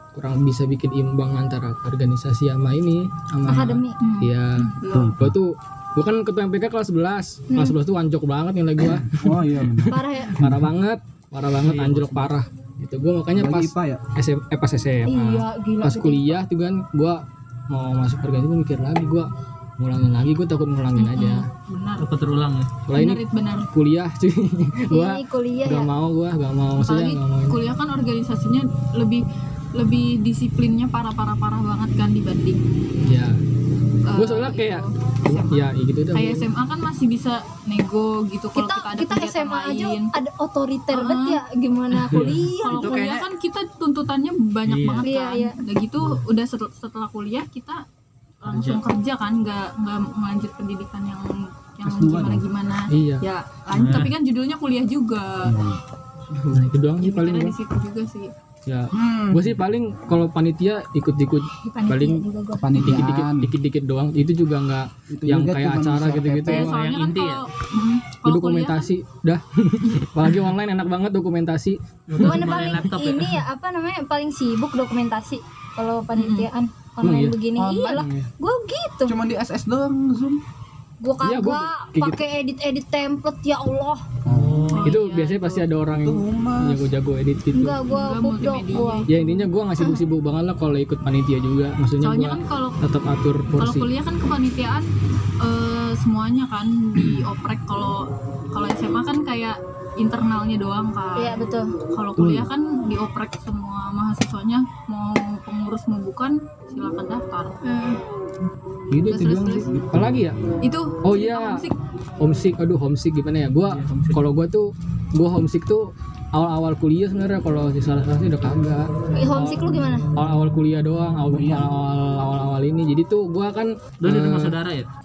kurang bisa bikin imbang antara organisasi sama ini sama akademi Iya. Gua tuh gua kan ketua MPK kelas Hmm. 11. Kelas 11 tuh anjok banget nilai gua. oh iya benar parah ya Parah banget, parah banget anjlok parah. Itu gua makanya pas bagi IPA ya SM, eh, pas SMA. iya gila pas gede. kuliah tuh kan gua mau masuk organisasi gua mikir lagi gua ngulangin lagi gua takut ngulangin aja benar Takut terulang ya. kalau ini benar Hmm. itu benar kuliah cuy gua ini kuliah ya gak mau gua gak mau maksudnya Iya, apalagi gak mau ini. kuliah kan organisasinya lebih lebih disiplinnya parah parah parah banget kan dibanding ya eh, Gua soalnya itu, kayak- SMA. ya gitu dah kayak SMA kan masih bisa nego gitu kalau kita kita, ada Ah. kita kegiatan SMA aja lain. ada otoriter Heeh. banget ya gimana Iya. kuliah kalau Itu kuliah kayaknya- kan kita tuntutannya banyak Iya. banget kan Iya, iya. udah gitu udah setel- setelah kuliah kita langsung kerja, kan nggak nggak lanjut pendidikan yang yang S2 gimana gimana iya ya lanjut Nah. tapi kan judulnya kuliah juga nah, itu doang ya, sih paling mikirnya gua di situ juga sih ya Hmm. gua sih paling kalau panitia ikut-ikut paling dikit-dikit kepanitiaan dikit-dikit doang itu juga nggak yang kayak acara gitu-gitu Kayak Yang soalnya kan inti ya? kalau mm, Lu kalau kuliah kan dokumentasi dah apalagi online enak banget dokumentasi gimana Cuma paling laptop ya. ini ya apa namanya paling sibuk dokumentasi kalau panitiaan Hmm. online iya. begini Online iyalah ya. gue gitu cuman di SS doang zoom gue Iya, gua kagak kayak gitu. pakai edit edit template ya Allah Oh, itu iya, biasanya pasti ada orang itu yang humas jago-jago edit gitu enggak gue Enggak, bodoh multimedia. gue ya intinya gue nggak sibuk-sibuk banget lah kalau ikut panitia juga maksudnya soalnya gue kan kalau tetap atur kalau porsi kuliah kan kepanitiaan eh, semuanya kan dioprek kalau kalau SMA kan kayak internalnya doang kan iya betul kalau kuliah kan dioprek semua mahasiswanya mau pengurus mau bukan silakan daftar Hmm. gitu Terus, itu doang terus, sih apalagi ya itu Oh, cerita iya. homesick. homesick aduh homesick gimana ya gue Iya, homesick. kalau gue tuh gue homesick tuh awal-awal kuliah sebenarnya kalau di salah satu udah kagak Eh, homesick lu gimana awal-awal kuliah doang awal- Kuliah. awal-awal awal-awal ini jadi tuh gue kan Dulu Oh, iya. di eh, rumah saudara ya?